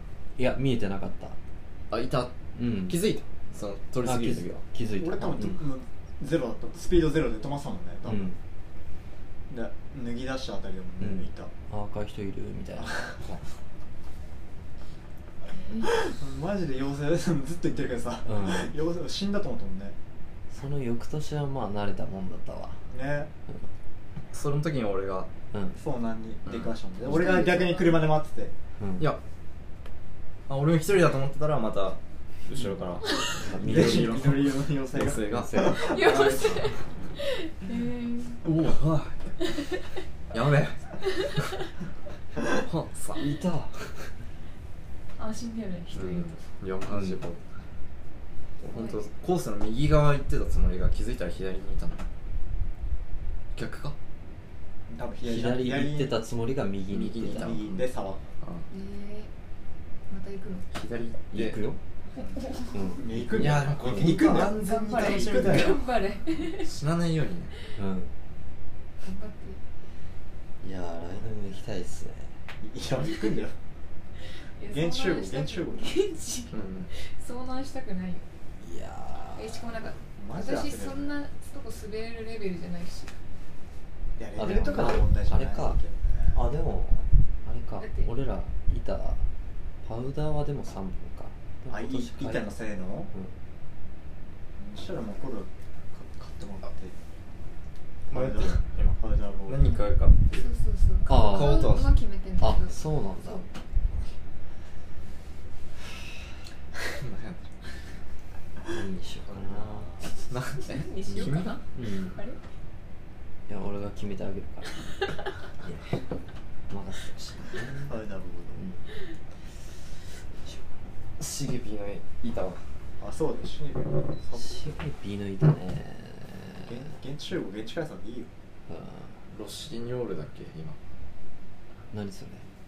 いや見えてなかったあいたうん気づいたその通り過ぎる時はあ気づい気づいた俺多分、うんもうゼロだったスピードゼロで止まってたもんね多う分ん、で脱ぎ出したあたりでもうね、んいたあ赤い人いるみたいなマジで妖精ずっと言ってるけどさ、う妖精死んだと思ったもんねその翌年はまあ慣れたもんだったわねその時に俺がうん遭難に出くわしたもんね、うん俺が逆に車で待っててうんいやあ俺も一人だと思ってたらまた後ろから緑緑色色の緑色の妖女性精がが妖精えー「おおはあやべ え」はっさいた安心だよね人いるいやマジでこう本当コースの右側行ってたつもりが気づいたら左にいたの逆か多分左左行ってたつもりが右に行ってた右左で沢あとえーまた行くの左行って行くようん行くんいだやでもこれ行くんだよ完全に楽し行くみんだだよよ頑張れ頑張って死なないようにねうんいやー来年も行きたいっすねいや行くんだよいや現地集合遭難したく現地集合現地うん遭難したくないよいやえしかもなんかマジで焦私るよねそんなとこ滑れるレベルじゃないしいやレベルとかの問題じゃないあでもまああれかあでもあれかだって俺ら板パウダーはでも3本かあい今年買え板のせいのうそしたらもうこれを買ってもらって迷ってる今パウダーボール何買う かってそうそうそうあー買うのは決めてんだんあけどそうなんだそう何にしようか ななんで何にしようかなうんいあれや俺が決めてあげる からいや任せてほしいパウダーボーシゲピーの板はルあそうだしシェピーの板ね現地集合現地解散でいいようんロシニョールだっけ今何それっ